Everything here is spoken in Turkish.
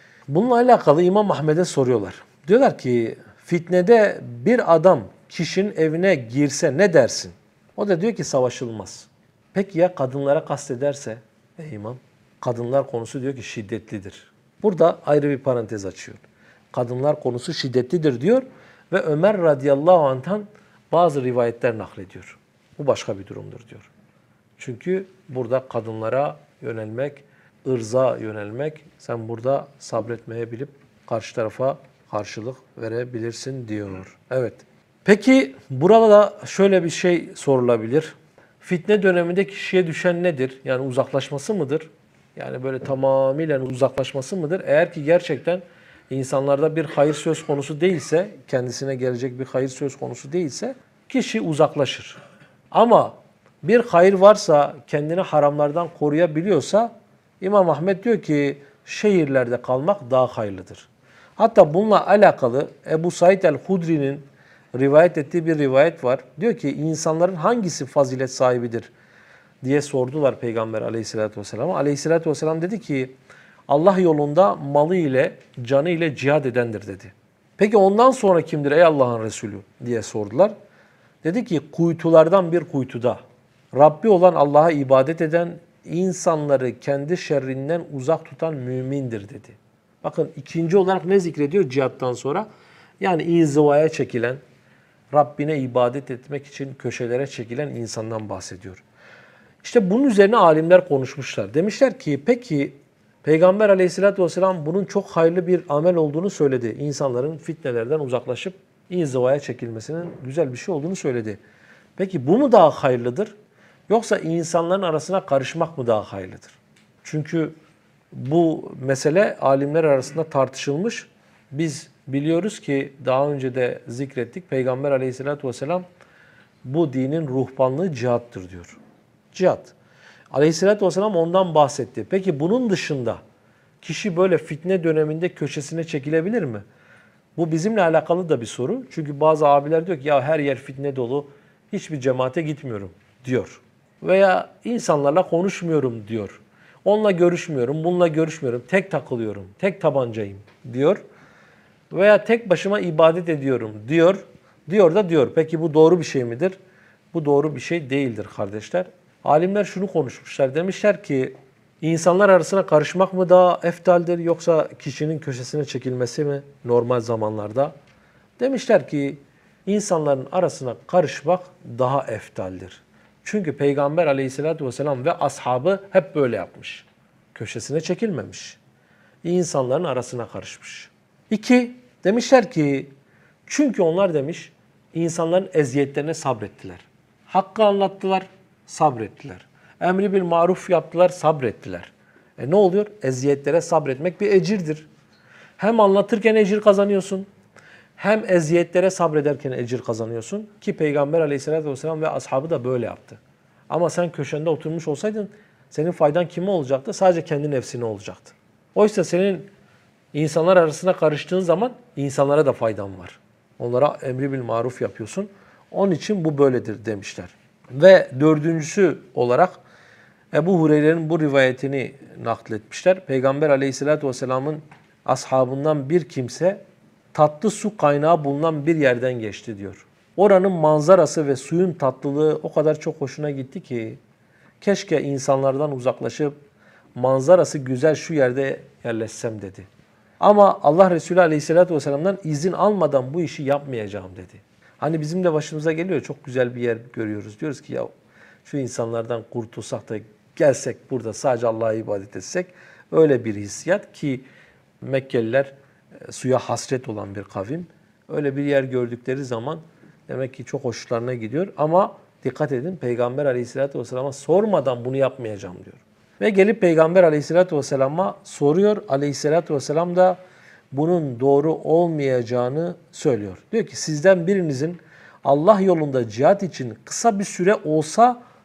Bununla alakalı İmam Ahmet'e soruyorlar. Diyorlar ki fitnede bir adam kişinin evine girse ne dersin? O da diyor ki savaşılmaz. Peki ya kadınlara kastederse? Ey imam, kadınlar konusu diyor ki şiddetlidir. Burada ayrı bir parantez açıyor. Kadınlar konusu şiddetlidir diyor ve Ömer radıyallahu anh'tan bazı rivayetler naklediyor. Bu başka bir durumdur diyor. Çünkü burada kadınlara yönelmek, ırza yönelmek, sen burada sabretmeye bilip karşı tarafa karşılık verebilirsin diyor. Evet. Peki burada da şöyle bir şey sorulabilir. Fitne döneminde kişiye düşen nedir? Yani uzaklaşması mıdır? Yani böyle tamamıyla uzaklaşması mıdır? Eğer ki gerçekten insanlarda bir hayır söz konusu değilse, kendisine gelecek bir hayır söz konusu değilse kişi uzaklaşır. Ama bir hayır varsa, kendini haramlardan koruyabiliyorsa İmam Ahmet diyor ki şehirlerde kalmak daha hayırlıdır. Hatta bununla alakalı Ebu Said el-Hudri'nin rivayet ettiği bir rivayet var. Diyor ki insanların hangisi fazilet sahibidir diye sordular Peygamber aleyhissalatü vesselam. Aleyhissalatü vesselam dedi ki Allah yolunda malı ile canı ile cihad edendir dedi. Peki ondan sonra kimdir ey Allah'ın Resulü diye sordular. Dedi ki kuytulardan bir kuytuda Rabbi olan Allah'a ibadet eden insanları kendi şerrinden uzak tutan mümindir dedi. Bakın ikinci olarak ne zikrediyor cihattan sonra? Yani inzivaya çekilen, Rabbine ibadet etmek için köşelere çekilen insandan bahsediyor. İşte bunun üzerine alimler konuşmuşlar. Demişler ki peki Peygamber aleyhissalatü vesselam bunun çok hayırlı bir amel olduğunu söyledi. İnsanların fitnelerden uzaklaşıp inzivaya çekilmesinin güzel bir şey olduğunu söyledi. Peki bu mu daha hayırlıdır? Yoksa insanların arasına karışmak mı daha hayırlıdır? Çünkü bu mesele alimler arasında tartışılmış. Biz biliyoruz ki daha önce de zikrettik. Peygamber aleyhissalatü vesselam bu dinin ruhbanlığı cihattır diyor. Cihat. Aleyhissalatü vesselam ondan bahsetti. Peki bunun dışında kişi böyle fitne döneminde köşesine çekilebilir mi? Bu bizimle alakalı da bir soru. Çünkü bazı abiler diyor ki ya her yer fitne dolu, hiçbir cemaate gitmiyorum diyor. Veya insanlarla konuşmuyorum diyor. Onunla görüşmüyorum, bununla görüşmüyorum, tek takılıyorum, tek tabancayım diyor. Veya tek başıma ibadet ediyorum diyor. Diyor da diyor. Peki bu doğru bir şey midir? Bu doğru bir şey değildir kardeşler. Alimler şunu konuşmuşlar. Demişler ki insanlar arasına karışmak mı daha eftaldir yoksa kişinin köşesine çekilmesi mi normal zamanlarda? Demişler ki insanların arasına karışmak daha eftaldir. Çünkü Peygamber aleyhissalatü vesselam ve ashabı hep böyle yapmış. Köşesine çekilmemiş. İnsanların arasına karışmış. İki, demişler ki çünkü onlar demiş insanların eziyetlerine sabrettiler. Hakkı anlattılar, sabrettiler. Emri bil maruf yaptılar, sabrettiler. E ne oluyor? Eziyetlere sabretmek bir ecirdir. Hem anlatırken ecir kazanıyorsun, hem eziyetlere sabrederken ecir kazanıyorsun. Ki Peygamber aleyhissalatü vesselam ve ashabı da böyle yaptı. Ama sen köşende oturmuş olsaydın senin faydan kime olacaktı? Sadece kendi nefsine olacaktı. Oysa senin insanlar arasına karıştığın zaman insanlara da faydan var. Onlara emri bil maruf yapıyorsun. Onun için bu böyledir demişler. Ve dördüncüsü olarak Ebu Hureyre'nin bu rivayetini nakletmişler. Peygamber aleyhissalatü vesselamın ashabından bir kimse tatlı su kaynağı bulunan bir yerden geçti diyor. Oranın manzarası ve suyun tatlılığı o kadar çok hoşuna gitti ki keşke insanlardan uzaklaşıp manzarası güzel şu yerde yerleşsem dedi. Ama Allah Resulü Aleyhisselatü Vesselam'dan izin almadan bu işi yapmayacağım dedi. Hani bizim de başımıza geliyor çok güzel bir yer görüyoruz. Diyoruz ki ya şu insanlardan kurtulsak da gelsek burada sadece Allah'a ibadet etsek öyle bir hissiyat ki Mekkeliler suya hasret olan bir kavim. Öyle bir yer gördükleri zaman demek ki çok hoşlarına gidiyor ama dikkat edin Peygamber Aleyhisselatü Vesselam'a sormadan bunu yapmayacağım diyor. Ve gelip Peygamber Aleyhisselatü Vesselam'a soruyor. Aleyhisselatü Vesselam da bunun doğru olmayacağını söylüyor. Diyor ki sizden birinizin Allah yolunda cihat için kısa bir süre olsa